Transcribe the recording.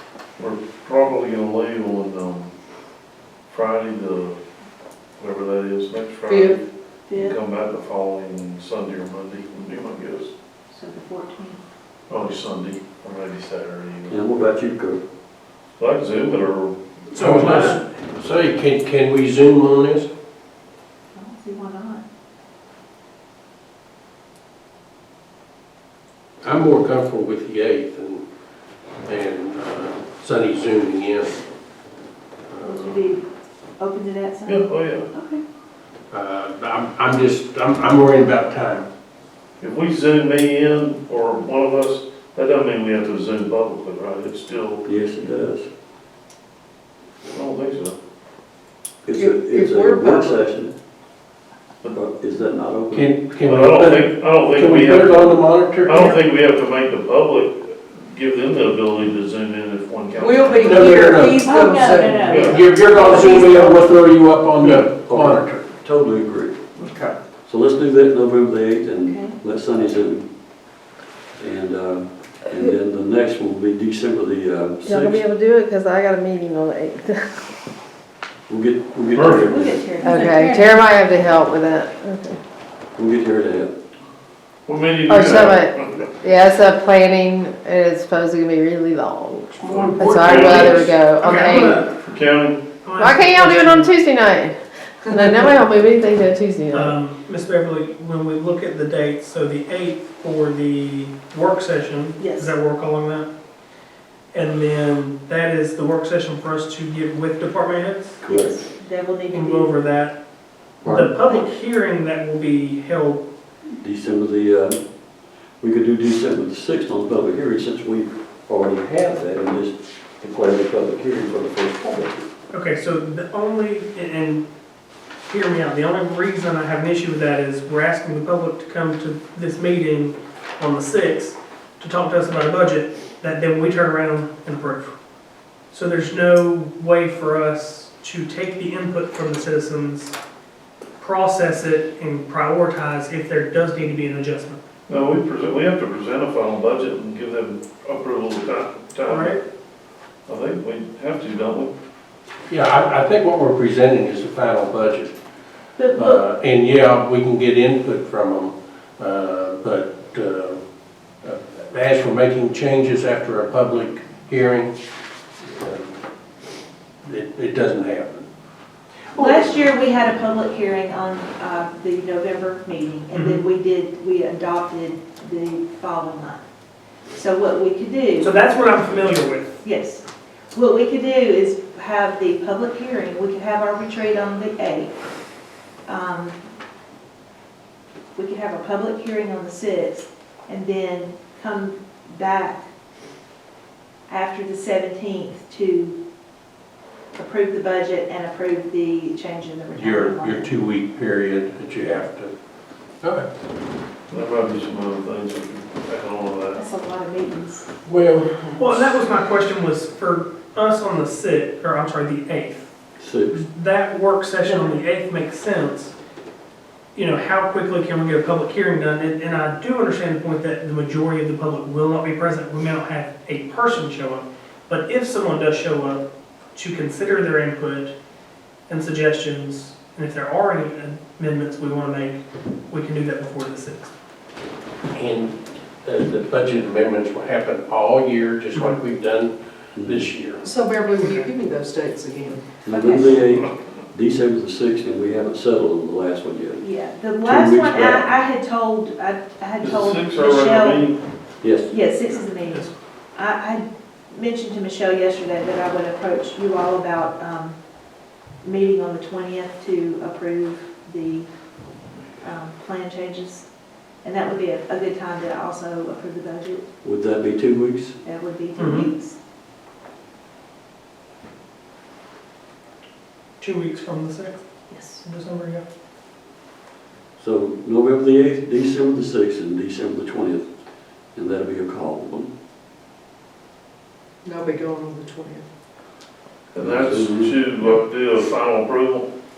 We're probably gonna leave on, um, Friday, the, whatever that is, next Friday. Fifth, Come back the following Sunday or Monday, would be my guess. so the fourteenth. Probably oh, Sunday, or maybe Saturday. you know. And what about you, Kirk? Like Zoom it or, So let's say, can, can we zoom on this? I don't see why not. I'm more comfortable with the eighth and, and uh, Sunny zooming in. Would you be open to that, yeah, Sunday? oh yeah. Okay. Uh, I'm, I'm just, I'm, I'm worried about time. If we Zoom me in or one of us, that doesn't mean we have to Zoom publicly, right? It's still, Yes, it does. I don't think so. It's a, it's If- if a we're work public- session. But Is that not open? Can, can But we, I don't put- think, I don't think can we we put have, it I on the monitor? don't think we have to make the public, give them the ability to Zoom in if one counts. We'll be No, no, no, no. here, he's Oh, no, gonna say. no, no. You're, you're gonna zoom in, we'll throw you up on the monitor. Totally agree. Okay. So let's do that November the eighth Okay. and let Sunny zoom. And, uh, and then the next will be December the uh, Y'all gonna be sixth. able to do it, because I got a meeting on the eighth. We'll get, we'll get Perfect. We'll Terry, get Terry. Okay, Tara might have to help with that. Okay. we'll get Terry to help. What many do you Or have? Yeah, it's a planning, and it's supposed to be really long. That's why I'd important rather is- go, okay? County, Why can't y'all do it on Tuesday night? No, nobody will move anything to a Tuesday night. Um, Ms. Beverly, when we look at the dates, so the 8th for the work session. Yes. Does that work along that? And then that is the work session for us to get with department heads Correct. They will need and to go over that. The Right. public hearing that will be held, December the, uh, we could do December the sixth on the public hearing since we already have that and just declare the public hearing for the first public. okay, so the only, and- and hear me out, the only reason I have an issue with that is we're asking the public to come to this meeting on the 6th to talk to us about a budget that then we turn around and approve. So there's no way for us to take the input from the citizens, process it, and prioritize if there does need to be an adjustment, no, we present, we have to present a final budget and give them approval of ti- all time. right? I think we have to, don't we? Yeah, I, I think what we're presenting is the final budget. But look, Uh, And yeah, we can get input from them, uh, but uh, uh, as for making changes after a public hearing, uh, it it doesn't happen. last year, we had a public hearing on, uh, the November meeting, and then we did, we adopted the following month. So what we could do. So that's what I'm familiar with, Yes. What we could do is have the public hearing, we could have our retreat on the 8th. Um, We could have a public hearing on the 6th, and then come back after the 17th to approve the budget and approve the change in the retirement Your, your plan. two-week period that you have to. Okay. There might be some other things we can back on that. That's a lot of meetings. Well, well, and that was my question was for us on the 6th, or I'm sorry, the 8th. Sixth. that work session on the 8th makes sense, you know, how quickly can we get a public hearing done? And, and I do understand the point that the majority of the public will not be present. We may not have a person show up. But if someone does show up to consider their input and suggestions, and if there are any amendments we want to make, we can do that before the 6th. and the the budget amendments will happen all year, just like we've done Mm-hmm. this year. So Beverly, will you give me those dates again? November the eighth, December the sixth, and we haven't settled on the last one yet. Yeah, the last weeks one, I, back. I had told, I I had Is told it six or whatever Michelle. meeting? Yes, Yes, six is the meeting. I, I mentioned to Michelle yesterday that I would approach you all about, um, meeting on the twentieth to approve the, um, plan changes. And that would be a, a good time to also approve the budget. would that be two weeks? That would be two Mhm. weeks. Two weeks from the 6th, Yes. of December, yeah. So November the eighth, December the sixth, and December the twentieth, and that'll be your call. No, we go on the twentieth. And that's to uh, do a final approval.